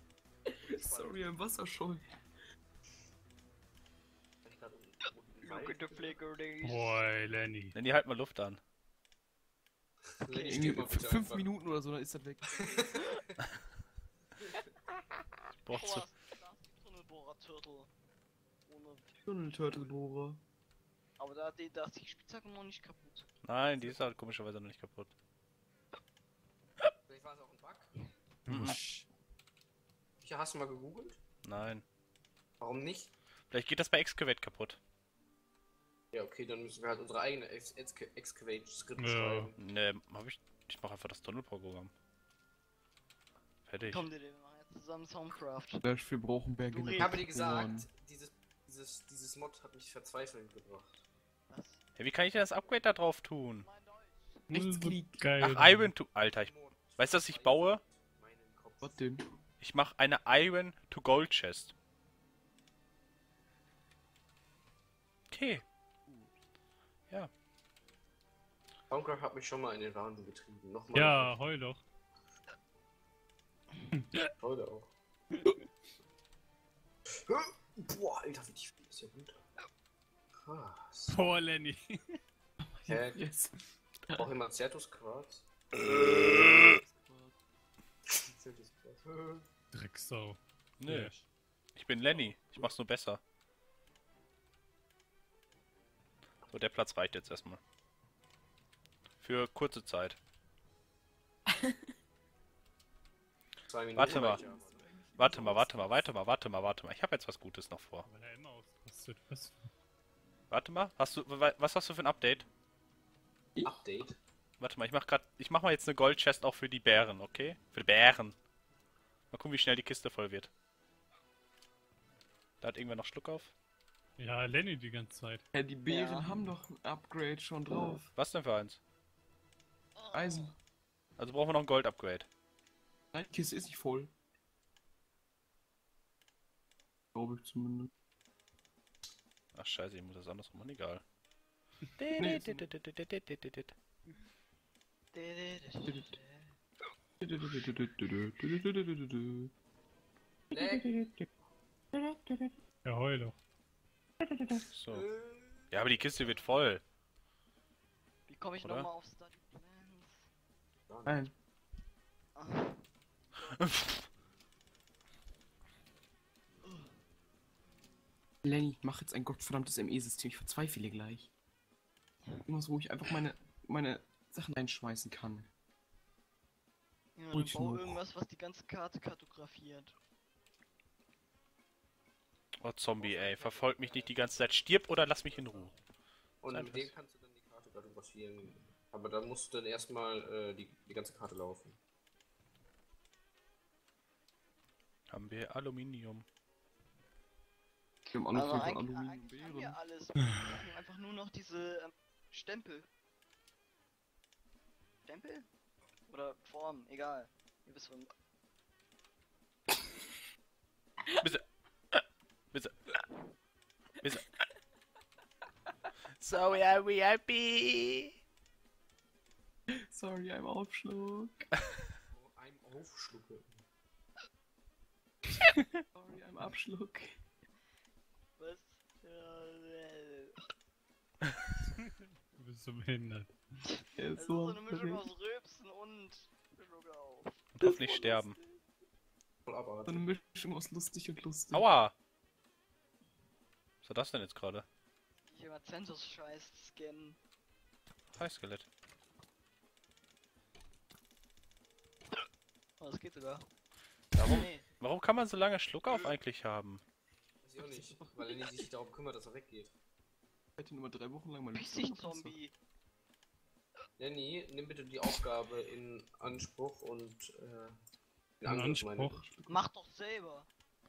Sorry, ein Wasserscheu. Boah, Lenny. Die halt mal Luft an. Lenny, fünf einfach. Minuten oder so, dann ist das weg. Ich brauch zu. Boah, Tunnelbohrer Turtle. Ohne. Tunnel-Turtle-Bohrer. Aber da, die, da ist die Spitzhacke noch nicht kaputt. Nein, die ist halt komischerweise noch nicht kaputt. Vielleicht war es auch ein Bug. Mhm. Ja, hast du mal gegoogelt? Nein. Warum nicht? Vielleicht geht das bei Excavate kaputt. Ja, okay, dann müssen wir halt unsere eigene Ex Ex Excavate-Skript Ja. schreiben. Ne, hab ich. Ich mach einfach das Tunnelprogramm. Fertig. Komm, dir, wir machen jetzt zusammen Soundcraft. Wir Du genau. Ich habe dir gesagt, dieses, dieses, dieses Mod hat mich verzweifeln gebracht. Was? Ja, wie kann ich denn das Upgrade da drauf tun? Rechtsklick. Geil. Ach, Iron to... Alter, ich... Weißt du, was ich baue? Was denn? Ich mache eine Iron to Gold Chest. Okay. Ja. Soundcraft hat mich schon mal in den Wahnsinn getrieben. Nochmal. Ja, heul doch. Heute auch. Boah, Alter, wie tief das hier runter? Krass. Boah, Lenny. Hä? Yes. Braucht jemand Certus Quarz? Drecksau. Nö. Ja. Ich bin Lenny. Ich mach's nur besser. So, der Platz reicht jetzt erstmal. Für kurze Zeit. Zwei Minuten Warte mal. Warte mal, warte mal, warte mal, warte mal, warte mal. Ich habe jetzt was Gutes noch vor. Warte mal, hast du, wa- was hast du für ein Update? Update. Warte mal, ich mach grad, ich mach mal jetzt eine Gold Chest auch für die Bären, okay? Für die Bären. Mal gucken, wie schnell die Kiste voll wird. Da hat irgendwer noch Schluck auf. Ja, Lenny die ganze Zeit. Ja, die Bären Ja. haben doch ein Upgrade schon drauf. Was denn für eins? Eisen. Also brauchen wir noch ein Gold-Upgrade. Nein, die Kiste ist nicht voll. Glaube ich zumindest. Ach scheiße, ich muss das anders machen, egal. Ja, heul doch. So. Ja, aber die Kiste wird voll. Wie komme ich nochmal auf Study Plans? Nein. Lenny, mach jetzt ein gottverdammtes ME-System. Ich verzweifle gleich. Irgendwas, wo ich einfach meine, meine Sachen einschmeißen kann. ja, dann bau irgendwas, was die ganze Karte kartografiert. Oh, Zombie, ey. Verfolg mich nicht die ganze Zeit. Stirb oder lass mich in Ruhe. Und mit dem kannst du dann die Karte kartografieren. Aber da musst du dann erstmal äh, die, die ganze Karte laufen. Haben wir Aluminium. Wir haben auch noch Also fünf eigentlich, eigentlich haben wir alles. Wir brauchen einfach nur noch diese ähm, Stempel. Stempel? Oder Form, egal. Ihr wisst von. Bitte. Bitte. Bitte. So are we happy. Sorry, I'm Aufschluck. Oh, ein Aufschlucke. Sorry, I'm Abschluck. Was? Du bist so behindert. Er Das ist ist so so eine Mischung aus Rülpsen und Schluck auf. Und hoffentlich sterben. So eine Mischung aus lustig und lustig. Aua! Was war das denn jetzt gerade? Ich immer Zensus Scheiß scannen. Hi, Skelett. Oh, das geht sogar. Warum, Nee, warum kann man so lange Schluck auf eigentlich haben? Weiß ich auch nicht. Weil er nicht sich darum kümmert, dass er weggeht. Ich hatte nur mal drei Wochen lang meine piss dich, Wasser. Zombie. Lenny, nimm bitte die Aufgabe in Anspruch und äh, in In Angriff, Anspruch. Mach doch selber.